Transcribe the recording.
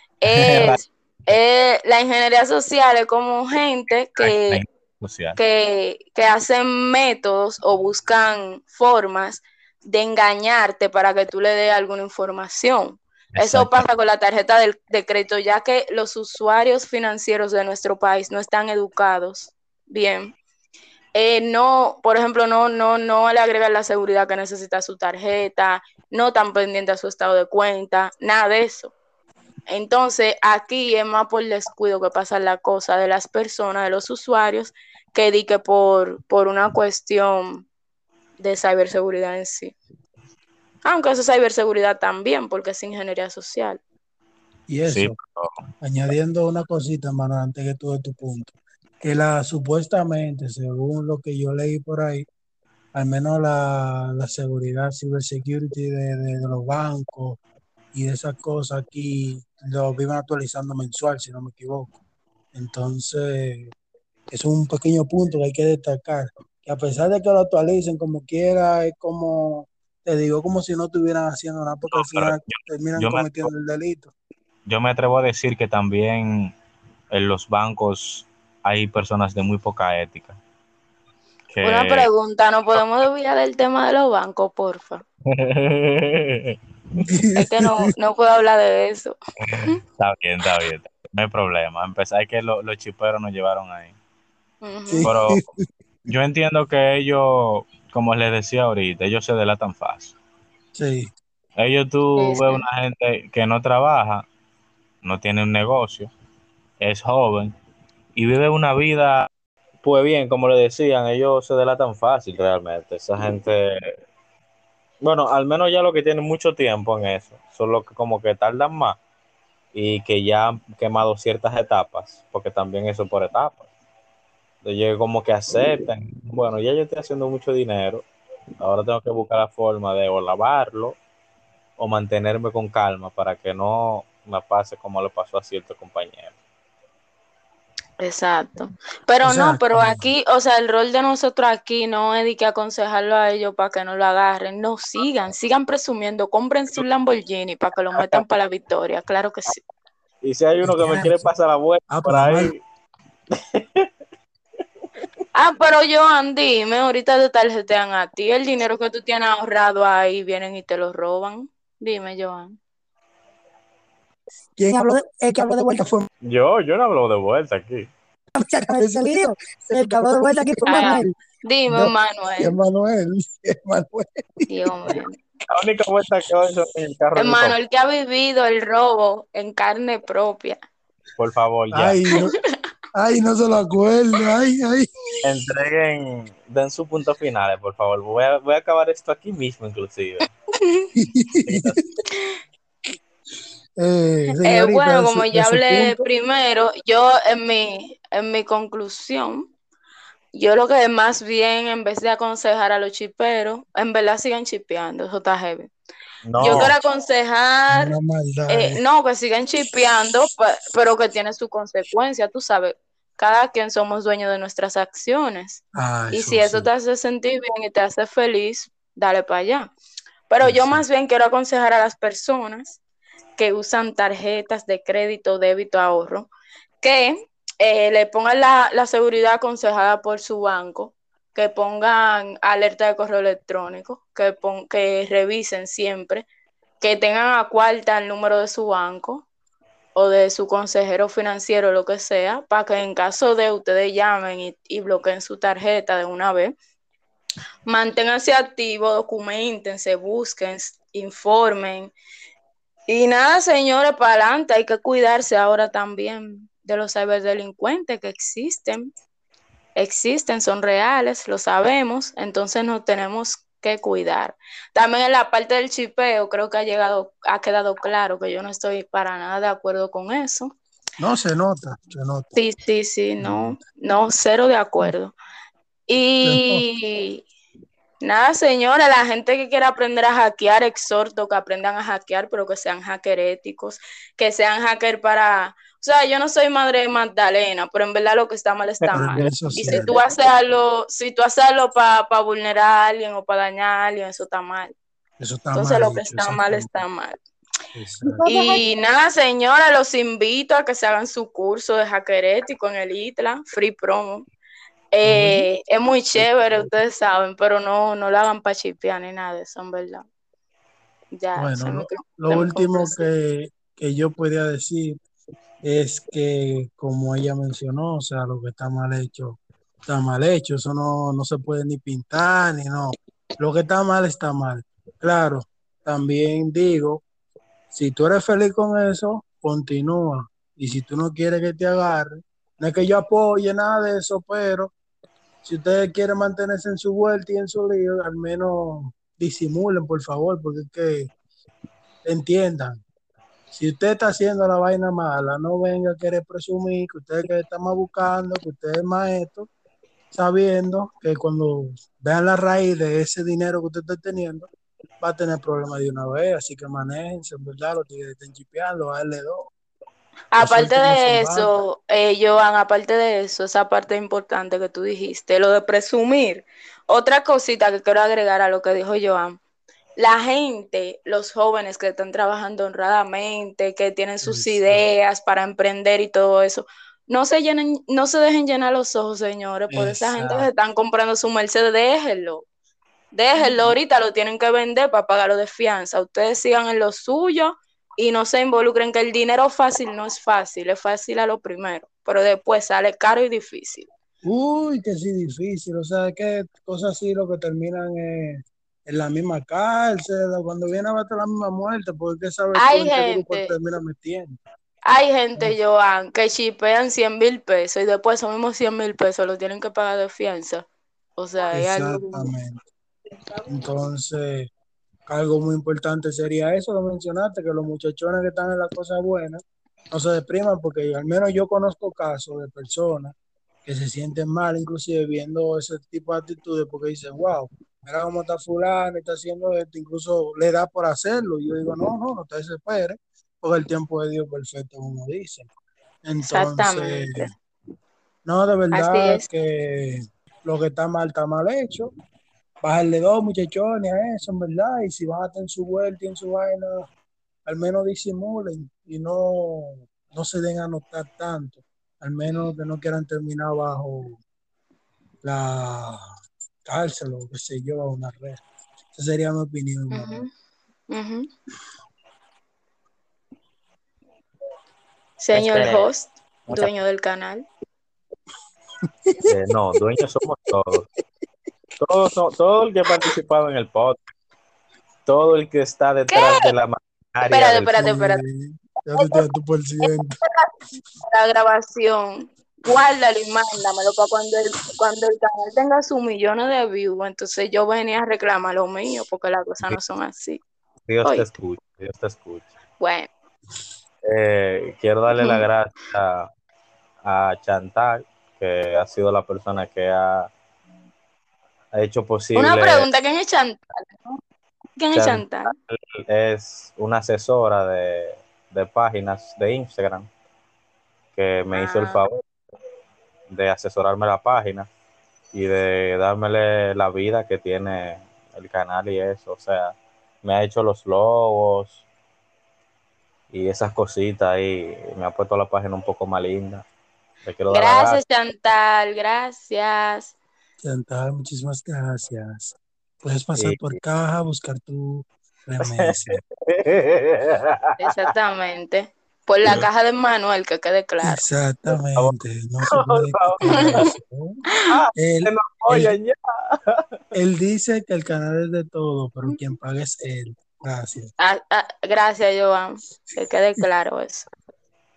Es, eh, la ingeniería social es como gente que, que, que hacen métodos o buscan formas de engañarte para que tú le des alguna información. Eso pasa con la tarjeta del- de crédito, ya que los usuarios financieros de nuestro país no están educados bien. Eh, no, por ejemplo, no, no, no le agregan la seguridad que necesita su tarjeta, no están pendientes a su estado de cuenta, nada de eso. Entonces, aquí es más por descuido que pasa la cosa de las personas, de los usuarios, que di que por, por una cuestión de ciberseguridad en sí. Aunque eso es ciberseguridad también, porque es ingeniería social. Y eso, Sí, pero- añadiendo una cosita, hermano, antes que tú de tu punto, que la supuestamente, según lo que yo leí por ahí, al menos la, la seguridad, cybersecurity de, de, de los bancos y de esas cosas aquí lo viven actualizando mensual, si no me equivoco. Entonces, es un pequeño punto que hay que destacar, que a pesar de que lo actualicen como quiera, es como, te digo, como si no estuvieran haciendo nada, porque No, al final terminan yo cometiendo el delito. yo me atrevo a decir que también en los bancos hay personas de muy poca ética. Que... Una pregunta, ¿no podemos desviar del tema de los bancos, porfa? Es que no, no puedo hablar de eso. está bien, está bien. No hay problema. Empezar es que lo- los chiperos nos llevaron ahí. Pero yo entiendo que ellos, como les decía ahorita, ellos se delatan fácil. Sí. Ellos tú Sí, ves sí. una gente que no trabaja, no tiene un negocio, es joven y vive una vida, pues bien, como le decían, ellos se delatan fácil realmente. Esa gente, bueno, al menos ya lo que tienen mucho tiempo en eso, son los que como que tardan más y que ya han quemado ciertas etapas, porque también eso por etapas. Ellos como que aceptan, bueno, ya yo estoy haciendo mucho dinero, ahora tengo que buscar la forma de o lavarlo o mantenerme con calma para que no me pase como le pasó a cierto compañero. Exacto. Pero no, pero aquí, o sea, el rol de nosotros aquí no es de que aconsejarlo a ellos para que no lo agarren. No, sigan, sigan presumiendo, compren su Lamborghini para que lo metan para la victoria, claro que sí. Y si hay uno que me quiere pasar la vuelta Ah, por ahí, Ah, pero Joan, dime, ahorita te tarjetean a ti, el dinero que tú tienes ahorrado ahí, vienen y te lo roban. Dime, Joan. ¿Quién habló de, el que habló de vuelta fue yo, yo no hablo de vuelta aquí. El que habló de vuelta aquí fue Ah, Manuel. Dime, No, Manuel. Dios mío. La única vuelta que son en el carro de mi Hermano, el que ha vivido el robo en carne propia. Por favor, ya. Ay, no, ay, no se lo acuerdo. Ay, ay. Entreguen, den su punto final, por favor. Voy a, voy a acabar esto aquí mismo, inclusive. Eh, Eh, bueno, como ya hablé punto. primero, yo en mi, en mi conclusión, yo lo que más bien, en vez de aconsejar a los chiperos, en verdad sigan chipeando, eso está heavy. No, Yo quiero aconsejar, Una maldad. eh, eh. no, que sigan chipeando, pe- pero que tiene su consecuencia, tú sabes, cada quien somos dueños de nuestras acciones. Ah, Y eso si eso sí. te hace sentir bien y te hace feliz, dale para allá. Pero yo Sí. más bien quiero aconsejar a las personas que usan tarjetas de crédito, débito, ahorro, que eh, le pongan la, la seguridad aconsejada por su banco, que pongan alerta de correo electrónico, que, pon- que revisen siempre, que tengan a cuarta el número de su banco o de su consejero financiero, lo que sea, para que en caso de ustedes llamen y, y bloqueen su tarjeta de una vez, manténganse activos, documentense, busquen, informen. Y nada, señores, para adelante, hay que cuidarse ahora también de los ciberdelincuentes que existen. Existen, son reales, lo sabemos, entonces nos tenemos que cuidar. También en la parte del chipeo, creo que ha llegado, ha quedado claro que yo no estoy para nada de acuerdo con eso. No se nota, se nota. Sí, sí, sí, no, no, cero de acuerdo. Y nada, señora, la gente que quiera aprender a hackear, exhorto que aprendan a hackear, pero que sean hacker éticos, que sean hacker para... O sea, yo no soy madre de Magdalena, pero en verdad lo que está mal está Pero mal. eso Y sí. si tú haces algo, si tú haces algo para vulnerar a alguien o para dañar a alguien, eso está mal. Eso está Entonces mal lo que está mal está mal. Exacto. Y nada, señora, los invito a que se hagan su curso de hacker ético en el ITLA, free promo. Eh, es muy chévere, ustedes saben, pero no, no lo hagan para chipear ni nada de eso, en verdad. Ya, Bueno, lo, lo último que, que yo podía decir es que, como ella mencionó, o sea, lo que está mal hecho, está mal hecho. Eso no, no se puede ni pintar, ni no. Lo que está mal, está mal. Claro, también digo, si tú eres feliz con eso, continúa. Y si tú no quieres que te agarre, no es que yo apoye nada de eso, pero si ustedes quieren mantenerse en su vuelta y en su lío, al menos disimulen, por favor, porque es que entiendan. Si usted está haciendo la vaina mala, no venga a querer presumir que usted que está más buscando, que usted es maestro, sabiendo que cuando vean la raíz de ese dinero que usted está teniendo, va a tener problemas de una vez. Así que manéjense, en verdad, los tigres están chipeando, a darle dos. Aparte de eso, eh, Joan, aparte de eso, esa parte importante que tú dijiste, lo de presumir. Otra cosita que quiero agregar a lo que dijo Joan. La gente, los jóvenes que están trabajando honradamente, que tienen sus Exacto. ideas para emprender y todo eso, no se llenen, no se dejen llenar los ojos, señores, por esa gente que Exacto. están comprando su Mercedes, déjenlo. Déjenlo, ahorita lo tienen que vender para pagarlo de fianza. Ustedes sigan en lo suyo y no se involucren, que el dinero fácil no es fácil, es fácil a lo primero, pero después sale caro y difícil. Uy, que sí, difícil. O sea, que cosas así lo que terminan es en la misma cárcel, cuando viene a bater la misma muerte, porque sabe Hay qué gente, termina metiendo. hay gente, Joan, que chipean 100 mil pesos y después esos mismos 100 mil pesos lo tienen que pagar de fianza. O sea, es algo... Exactamente. Entonces, algo muy importante sería eso, lo mencionaste, que los muchachones que están en las cosas buenas no se depriman, porque al menos yo conozco casos de personas que se sienten mal, inclusive viendo ese tipo de actitudes, porque dicen, wow, mira cómo está fulano, está haciendo esto, incluso le da por hacerlo. Y yo digo, no, no, no te desesperes, porque el tiempo de Dios es perfecto, como dicen. Entonces, no, de verdad es. que lo que está mal está mal hecho. Bajarle dos muchachones a eso, en verdad. Y si van a su vuelta y en su vaina, al menos disimulen y no, no se den a notar tanto. Al menos que no quieran terminar bajo la cárcel o qué sé yo, bajo una red. Esa sería mi opinión. Ujú. Señor Este, host, mucha- dueño del canal. eh, no, dueños somos todos. Todos son- todo el que ha participado en el podcast, todo el que está detrás de la maquinaria Espérate, espérate, espérate. ya tu por ciento. La grabación, guárdalo y mándamelo para cuando el, cuando el canal tenga sus millones de views, entonces yo venía a reclamar lo mío, porque las cosas no son así. Dios Oye. te escucha, Dios te escucha. Bueno, Eh, quiero darle la gracia a Chantal, que ha sido la persona que ha, ha hecho posible. una pregunta, ¿quién es Chantal? ¿Quién es Chantal. Chantal? Es una asesora de, de páginas de Instagram que me hizo el Ah. favor de asesorarme la página y de dármele la vida que tiene el canal y eso. O sea, me ha hecho los logos y esas cositas ahí. Me ha puesto la página un poco más linda. Le quiero dar las Gracias, Chantal, gracias. Chantal, muchísimas gracias. Puedes pasar Sí. por caja a buscar tu remesa. Exactamente. Por la caja de Manuel, que quede claro. Exactamente, no se puede. Él, él, Oye, ya. él dice que el canal es de todo, pero quien paga es él. Gracias. Ah, ah, gracias, Joan. Que quede claro eso.